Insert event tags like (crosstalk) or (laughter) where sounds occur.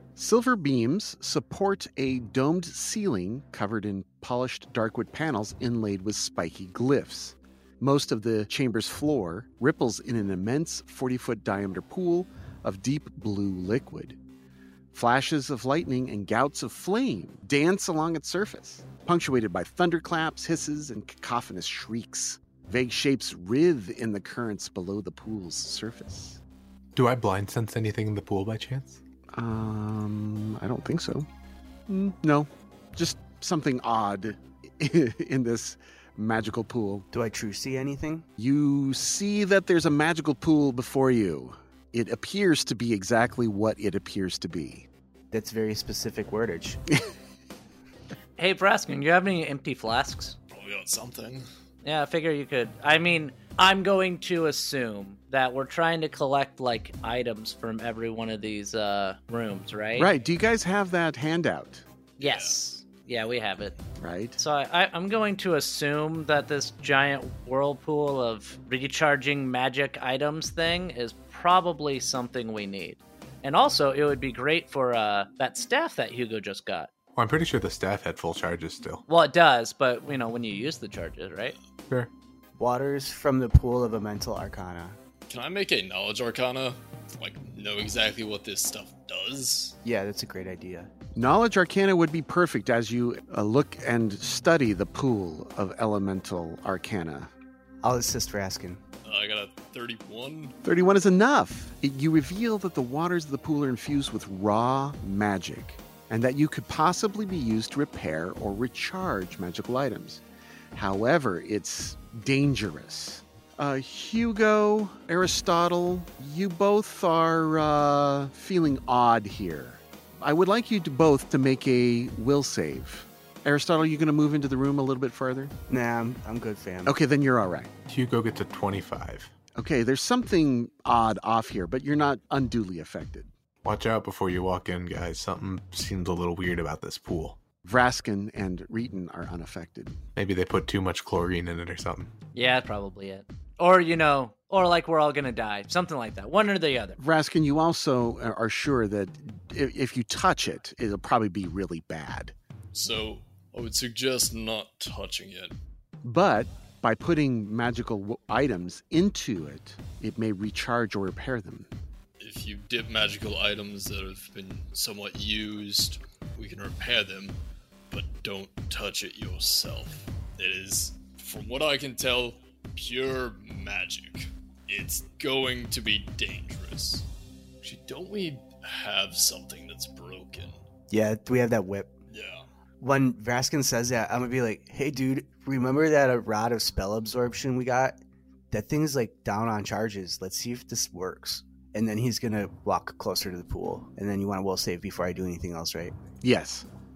Silver beams support a domed ceiling covered in polished darkwood panels inlaid with spiky glyphs. Most of the chamber's floor ripples in an immense 40 foot diameter pool of deep blue liquid. Flashes of lightning and gouts of flame dance along its surface, punctuated by thunderclaps, hisses, and cacophonous shrieks. Vague shapes writhe in the currents below the pool's surface. Do I blind sense anything in the pool by chance? Um, I don't think so. Mm, no, just something odd (laughs) in this magical pool. Do I true see anything? You see that there's a magical pool before you. It appears to be exactly what it appears to be. That's very specific wordage. Hey, Braskin, you have any empty flasks? Probably got something. Yeah, I figure you could. I mean, I'm going to assume that we're trying to collect like items from every one of these uh rooms, right? Right? Do you guys have that handout? Yes. Yeah, we have it. Right? So I, I, I'm going to assume that this giant whirlpool of recharging magic items thing is probably something we need. And also, it would be great for uh, that staff that Hugo just got. Well, I'm pretty sure the staff had full charges still. Well, it does, but you know, when you use the charges, right? Sure. Waters from the pool of a mental arcana. Can I make a knowledge arcana? Like, know exactly what this stuff does? Yeah, that's a great idea. Knowledge Arcana would be perfect as you uh, look and study the pool of elemental arcana. I'll assist Raskin. Uh, I got a 31. 31 is enough. It- you reveal that the waters of the pool are infused with raw magic and that you could possibly be used to repair or recharge magical items. However, it's dangerous. Uh, Hugo, Aristotle, you both are uh, feeling odd here. I would like you to both to make a will save. Aristotle, you going to move into the room a little bit further? Nah, I'm, I'm good, fam. Okay, then you're all right. Hugo gets a 25. Okay, there's something odd off here, but you're not unduly affected. Watch out before you walk in, guys. Something seems a little weird about this pool. Vraskin and Reeton are unaffected. Maybe they put too much chlorine in it or something. Yeah, that's probably it. Or you know, or like we're all gonna die, something like that, one or the other. Vraskin, you also are are sure that i- if you touch it, it'll probably be really bad. So, I would suggest not touching it. But by putting magical w- items into it, it may recharge or repair them. If you dip magical items that have been somewhat used, we can repair them, but don't touch it yourself. It is, from what I can tell, pure magic. It's going to be dangerous. Actually, don't we have something that's broken? Yeah, we have that whip. Yeah. When Raskin says that, I'm gonna be like, hey, dude, remember that uh, rod of spell absorption we got? That thing's like down on charges. Let's see if this works. And then he's gonna walk closer to the pool. And then you want a will save before I do anything else, right? Yes.